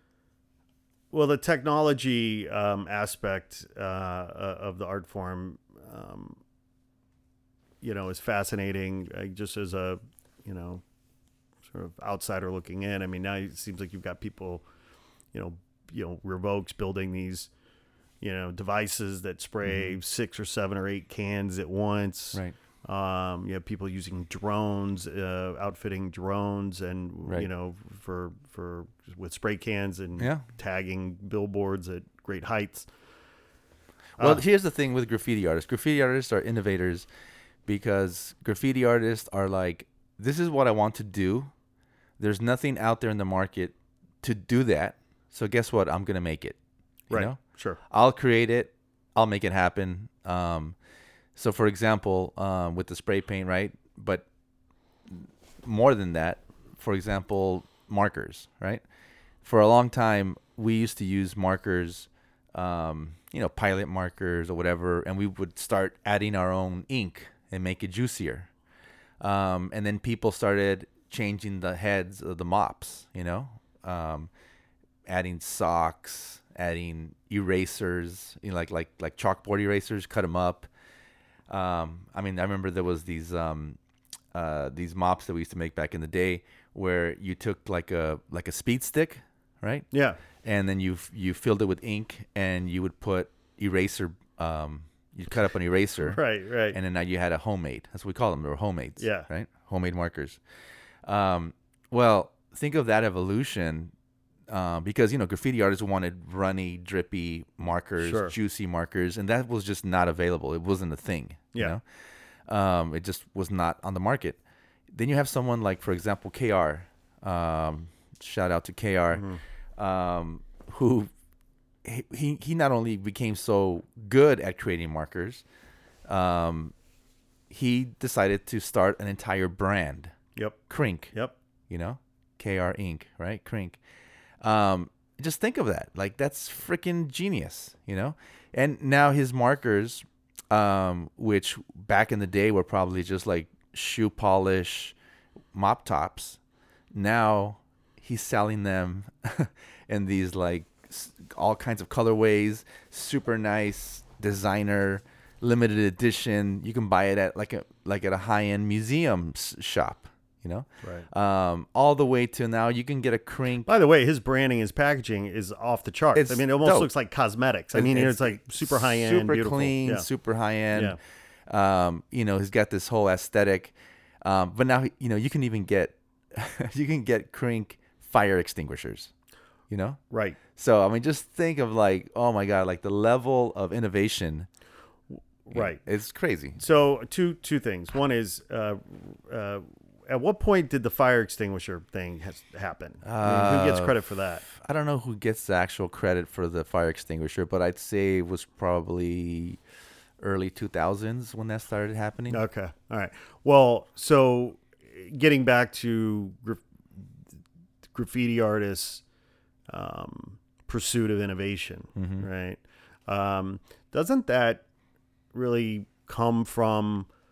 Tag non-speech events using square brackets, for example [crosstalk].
Well, the technology um, aspect uh, uh, of the art form, um, you know, is fascinating. Uh, just as a, you know, sort of outsider looking in. I mean, now it seems like you've got people, you know, you know, revokes building these, you know, devices that spray six or seven or eight cans at once. Um, you have people using drones, uh, outfitting drones, and you Right. know for for with spray cans and Yeah. tagging billboards at great heights. Well, here's the thing with graffiti artists. Graffiti artists are innovators because graffiti artists are like, this is what I want to do. There's nothing out there in the market to do that. So guess what? I'm gonna make it. You Right. know? Sure. I'll create it. I'll make it happen. Um, so, for example, um, with the spray paint, right? But more than that, for example, markers, right? For a long time, we used to use markers, um, you know, pilot markers or whatever, and we would start adding our own ink and make it juicier. Um, and then people started changing the heads of the mops, you know, um, adding socks, adding erasers, you know, like like like chalkboard erasers, cut them up. Um, I mean, I remember there was these um, uh, these mops that we used to make back in the day where you took like a like a speed stick, right? Yeah. And then you f- you filled it with ink, and you would put eraser. Um, you cut up an eraser, [laughs] Right. Right. and then now you had a homemade. That's what we call them. They were homemades. Yeah. Right? Homemade markers. Um, well, think of that evolution uh, because, you know, graffiti artists wanted runny, drippy markers, Sure. juicy markers, and that was just not available. It wasn't a thing. Yeah. You know? um, it just was not on the market. Then you have someone like, for example, KR. Um, shout out to KR, Mm-hmm. um, who he- he, he not only became so good at creating markers, um, he decided to start an entire brand, yep. Crink. Yep. You know, KR Inc. Right, Crink. Um, just think of that. Like that's freaking genius. You know, and now his markers, um, which back in the day were probably just like shoe polish, mop tops. Now he's selling them [laughs] in these like s- all kinds of colorways, super nice designer, limited edition. You can buy it at like a like at a high end museum s- shop, you know. Right. Um, all the way to now you can get a crink. By the way, his branding, his packaging is off the charts. It's I mean, it almost dope. looks like cosmetics. I mean, it's, like super high end, super beautiful. clean, Yeah. super high end. Um, you know, he's got this whole aesthetic. Um, but now, you know, you can even get [laughs] you can get Crink fire extinguishers. You know, Right. so I mean, just think of like, oh my god, like the level of innovation. Right. It's crazy. So two two things. One is, uh, uh, at what point did the fire extinguisher thing has happen? I mean, who Uh, gets credit for that? I don't know who gets the actual credit for the fire extinguisher, but I'd say it was probably early 2000s when that started happening. Okay. All right. Well, so getting back to gra- graffiti artists' um, pursuit of innovation, Mm-hmm. right? Um, doesn't that really come from